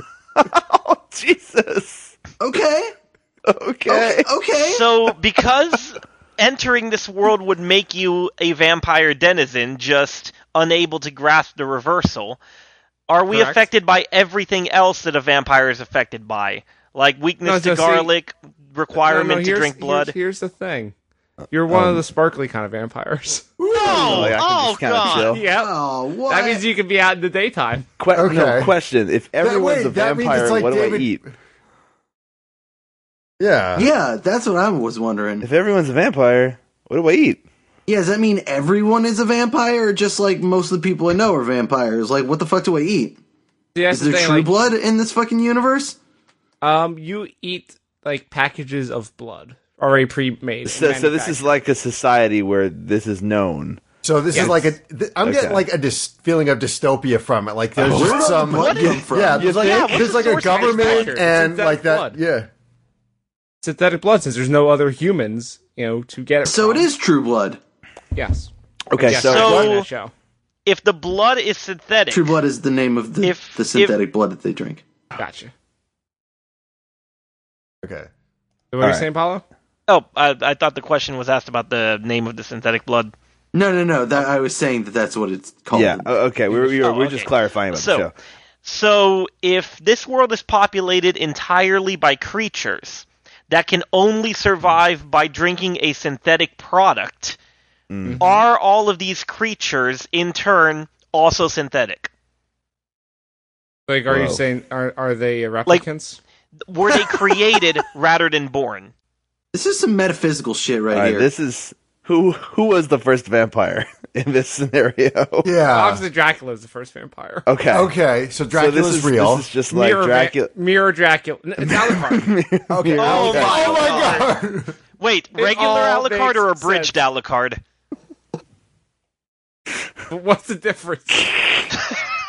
Oh Jesus! Okay. Okay. Okay. So because entering this world would make you a vampire denizen, just unable to grasp the reversal, are we Correct. affected by everything else that a vampire is affected by? Like No, weakness so to see- garlic, requirement No, no, to here's- drink blood. Here's, here's the thing. You're one of the sparkly kind of vampires. No! Like, I can Oh, just kinda God! chill. yeah. oh, what? That means you can be out in the daytime. Que- no, Okay. question: If everyone's wait, a that means vampire, it's like what do I David- eat? Yeah. yeah, that's what I was wondering. If everyone's a vampire, what do I eat? Yeah, does that mean everyone is a vampire, or just like most of the people I know are vampires? Like, what the fuck do I eat? See, that's Is the there thing, true like, blood in this fucking universe? Um, you eat like packages of blood already pre-made. and So, so this is manufactured. like a society where this is known. So this Yes. is like a. Th- I'm Okay. getting like a dis- feeling of dystopia from it. Like there's Where did just some. blood Yeah, come from? there's like Yeah, what's there's the like a source of government manufacture? and Synthetic like that. blood. Yeah. synthetic blood since there's no other humans, you know, to get it. So it from. is true blood. Yes. Okay, yes, so, I've So- seen that show. If the blood is synthetic, True blood is the name of the, If- the synthetic blood that they drink. Gotcha. Okay. So What are you Alright. saying, Paulo? oh, I, I thought the question was asked about the name of the synthetic blood. No, no, no. That I was saying that that's what it's called. yeah, uh, o- okay, we were, we were, Oh, we we're just okay. clarifying about So- the show. So, if this world is populated entirely by creatures that can only survive by drinking a synthetic product, Mm-hmm. are all of these creatures in turn also synthetic? Like, are you Whoa. saying are are they uh, replicants? Were they created rather than born? This is some metaphysical shit right All right, here. this is who who was the first vampire in this scenario? Yeah. Obviously, Dracula is the first vampire. Okay, Okay. So so Dracula's this is real. This is just Oh, like mirror, Dracula. Va- mirror Dracula. N- It's Alucard. okay. Oh, okay. my Oh my god. Wait, regular all Alucard or makes abridged sense. Alucard? But What's the difference?